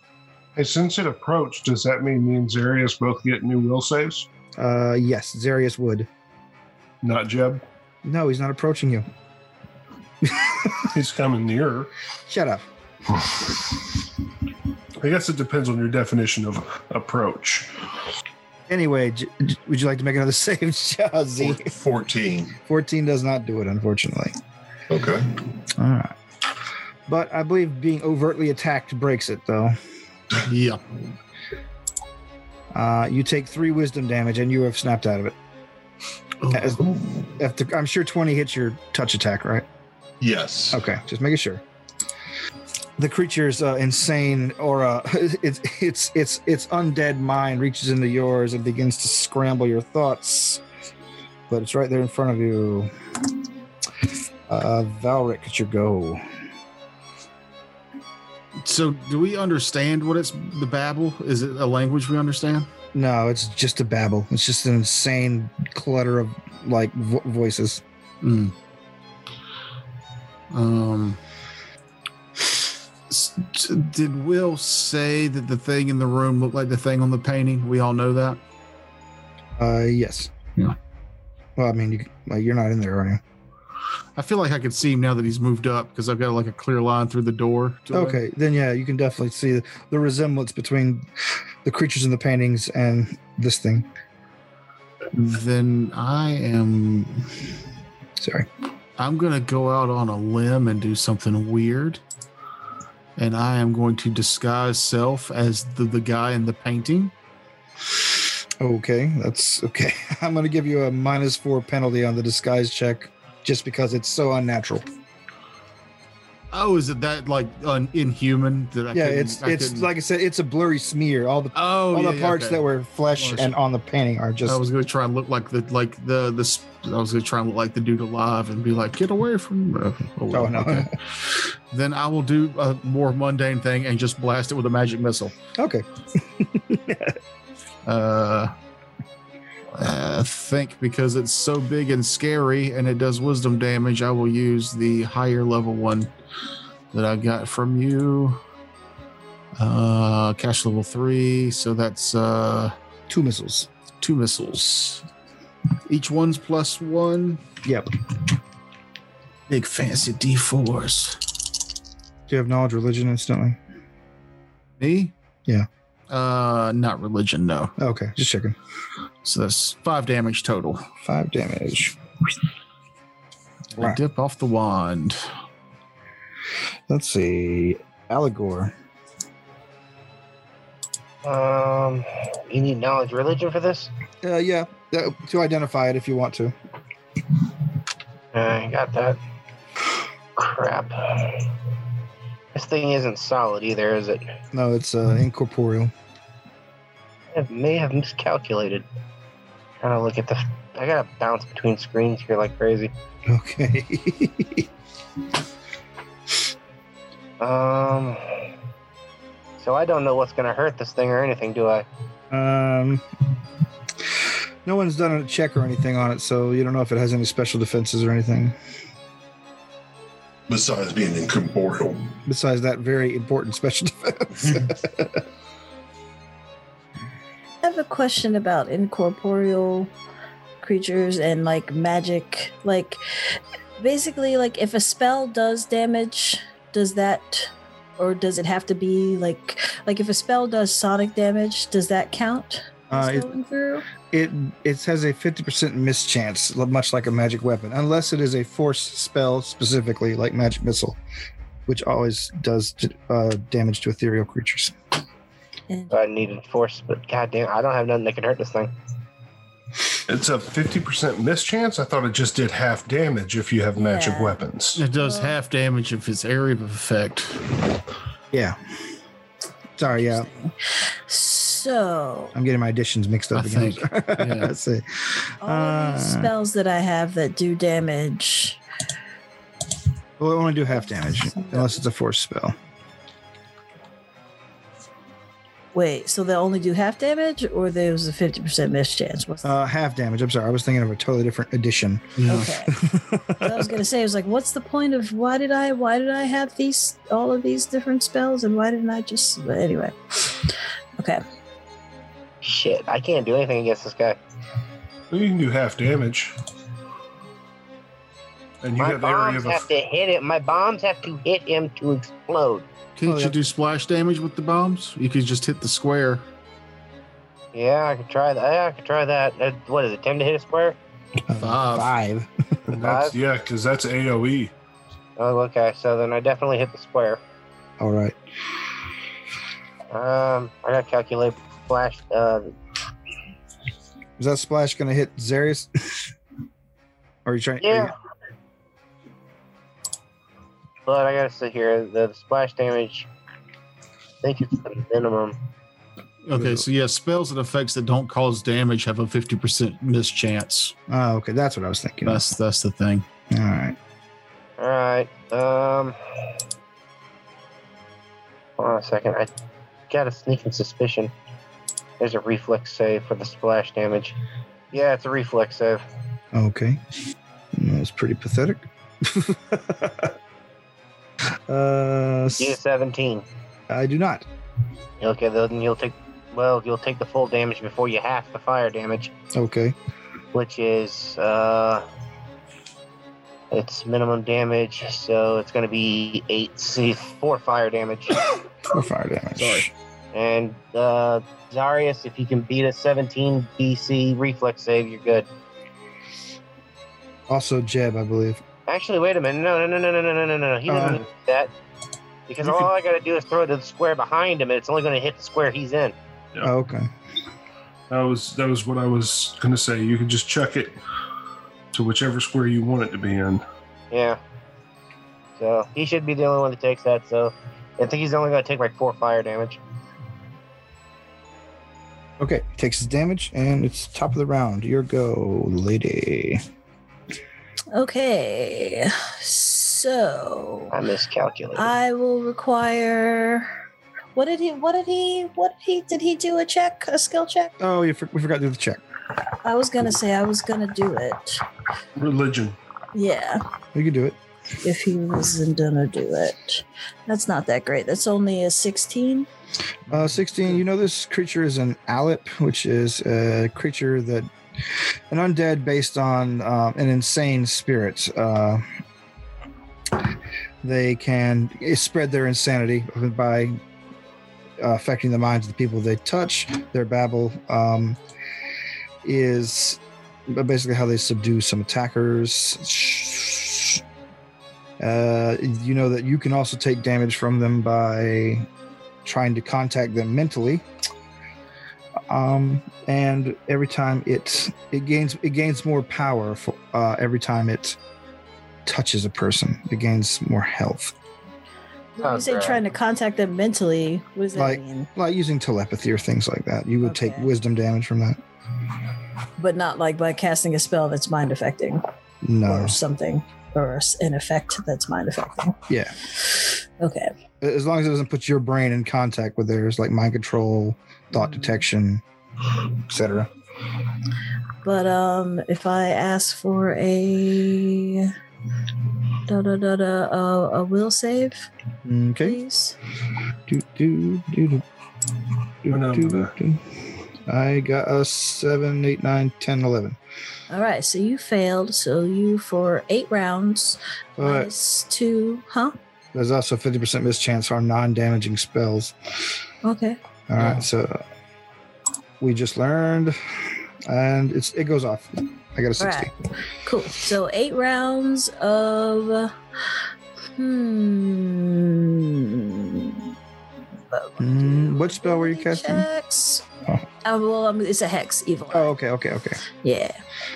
Hey, since it approached, does that mean me and Zarius both get new will saves? Uh, yes, Zarius would. Not Jeb. No, he's not approaching you. He's coming nearer. Shut up. I guess it depends on your definition of approach. Anyway, j- j- would you like to make another save, Jazzy? Four- 14. 14 does not do it, unfortunately. Okay. All right. But I believe being overtly attacked breaks it, though. yeah. Uh, you take three wisdom damage and you have snapped out of it. As- after- I'm sure 20 hits your touch attack, right? Yes. Okay, just making sure. The creature's uh, insane aura, its its its its undead mind reaches into yours and begins to scramble your thoughts, but it's right there in front of you. Uh, Valric, it's your go. So, do we understand what it's the babble? Is it a language we understand? No, it's just a babble. It's just an insane clutter of like vo- voices. Mm. Um, s- t- did Will say that the thing in the room looked like the thing on the painting? We all know that. Uh, yes. Yeah. Well, I mean, you, like, you're not in there, are you? I feel like I could see him now that he's moved up because I've got like a clear line through the door. to him. Okay, then yeah, you can definitely see the, the resemblance between the creatures in the paintings and this thing. Then I am. Sorry. I'm going to go out on a limb and do something weird. And I am going to disguise self as the, the guy in the painting. Okay, that's okay. I'm going to give you a minus four penalty on the disguise check just because it's so unnatural. Oh, is it that like un- inhuman that I yeah, couldn't- it's I it's couldn't- like I said, it's a blurry smear. All the oh all yeah, the yeah, parts okay. that were flesh Blurry and on the painting are just I was gonna try and look like the like the this. I was gonna try and look like the dude alive and be like, "Get away from!" Me. Oh, no. then I will do a more mundane thing and just blast it with a magic missile. okay. Uh, I think because it's so big and scary and it does wisdom damage, I will use the higher level one that I got from you. Uh, cash level three, so that's uh Two missiles. two missiles. Each one's plus one. Yep. Do Big fancy D4s. you have knowledge religion instantly? Me? Yeah. Uh, not religion, no. Okay, just checking. So that's five damage total. Five damage. I Right. Dip off the wand. Let's see. Allegor. Um, you need knowledge religion for this? Uh, yeah, that- to identify it if you want to. I got that. Crap. This thing isn't solid either, is it? No, it's uh, incorporeal. I may have miscalculated. Trying to look at the. I gotta bounce between screens here like crazy. Okay. Um. So I don't know what's gonna hurt this thing or anything, do I? um, no one's done a check or anything on it, so you don't know if it has any special defenses or anything. Besides being incorporeal. Besides that very important special defense. I have a question about incorporeal creatures and like magic. Like, basically, like if a spell does damage, does that, or does it have to be like, like if a spell does sonic damage, does that count? uh, as it, going through? it it has a 50% mischance, much like a magic weapon, unless it is a force spell specifically, like magic missile, which always does uh, damage to ethereal creatures. And- So I needed force, but goddamn, I don't have nothing that can hurt this thing. It's a 50% mischance. I thought it just did half damage if you have magic Yeah. weapons. It does Uh, half damage if it's area of effect. Yeah. Sorry, yeah, Uh, So, I'm getting my additions mixed up I again. think, Let's see. all of these Uh, spells that I have that do damage. Well, it only do half damage unless it's a force spell. Wait, so they only do half damage, or there was a fifty percent mischance? What's Uh, half damage. I'm sorry, I was thinking of a totally different addition. Yeah. Okay. So I was gonna say, I was like, what's the point of why did I why did I have these all of these different spells and why didn't I just but anyway. Okay. Shit, I can't do anything against this guy. You can do half damage. And you My got the area bombs of have effect. to hit it. My bombs have to hit him to explode. Can't Oh, yeah. you do splash damage with the bombs? You could just hit the square. Yeah, I could try that. Yeah, I could try that. Uh, what is it? Ten to hit a square? Five. Five. And that's, yeah, because that's E. AoE. Oh, okay. So then I definitely hit the square. All right. Um, I gotta calculate flash. Uh, Is that splash going to hit Zarius? are you trying? yeah. But I gotta sit here. The splash damage. I think it's the minimum. Okay, so yeah, spells and effects that don't cause damage have a 50% mischance. Oh, okay. That's what I was thinking. All That's that's the thing. right. All right. Um. Hold on a second. I got a sneaking suspicion. There's a reflex save for the splash damage. Yeah, it's a reflex save. Okay. That was pretty pathetic. uh, s- Yeah, 17. I do not. Okay, then you'll take. Well, you'll take the full damage before you half the fire damage, Okay. which is uh, it's minimum damage, so it's going to be eight, see, four fire damage. Four fire damage. Sorry. And uh, Zarius, if you can beat a 17 BC reflex save, you're good. Also, Jeb, I believe. Actually, wait a minute. No, no, no, no, no, no, no, no, no. He doesn't Uh, need to do that because you all could- I got to do is throw it to the square behind him, and it's only going to hit the square he's in. Oh, okay. That was that was what I was gonna say. You can just chuck it to whichever square you want it to be in. Yeah. So he should be the only one that takes that. So I think he's only going to take like four fire damage. Okay, takes his damage, and it's top of the round. Your go, lady. Okay. So I miscalculated. I will require. What did he? What did he? What did he? Did he do a check? A skill check? Oh, you for- we forgot to do the check. I was gonna say I was gonna do it. Religion. Yeah, We can do it. if he wasn't gonna do it, that's not that great. That's only a sixteen. Uh, 16, you know this creature is an Alip, which is a creature that an undead based on um, an insane spirit. Uh, they can spread their insanity by uh, affecting the minds of the people they touch. Their babble um, is basically how they subdue some attackers. Uh, you know that you can also take damage from them by trying to contact them mentally. Um, and every time it it gains it gains more power for uh, every time it touches a person, it gains more health. When you Sounds say right. trying to contact them mentally, what does that Like- mean? Like using telepathy or things like that, you would take Okay. wisdom damage from that. But not like by casting a spell that's mind affecting No, or something, or s- an effect that's mind affecting. yeah, Okay. as long as it doesn't put your brain in contact with theirs, like mind control, thought Mhm. detection, etc. But um, if I ask for a da da da da uh, a will save, Okay. please. Do, do, do, do, I know, do, do, but- do. I got a seven, eight, nine, ten, eleven. All right. So you failed. So you for eight rounds But minus two, huh? there's also 50% mischance on non damaging spells. Okay. All right, so we just learned, and it's it goes off. I got a 60. All right. Cool. So eight rounds of hmm. Hmm, what spell were you casting? Checks. Oh. Uh, well, um, it's a hex, evil. Oh, okay, okay, okay. Yeah.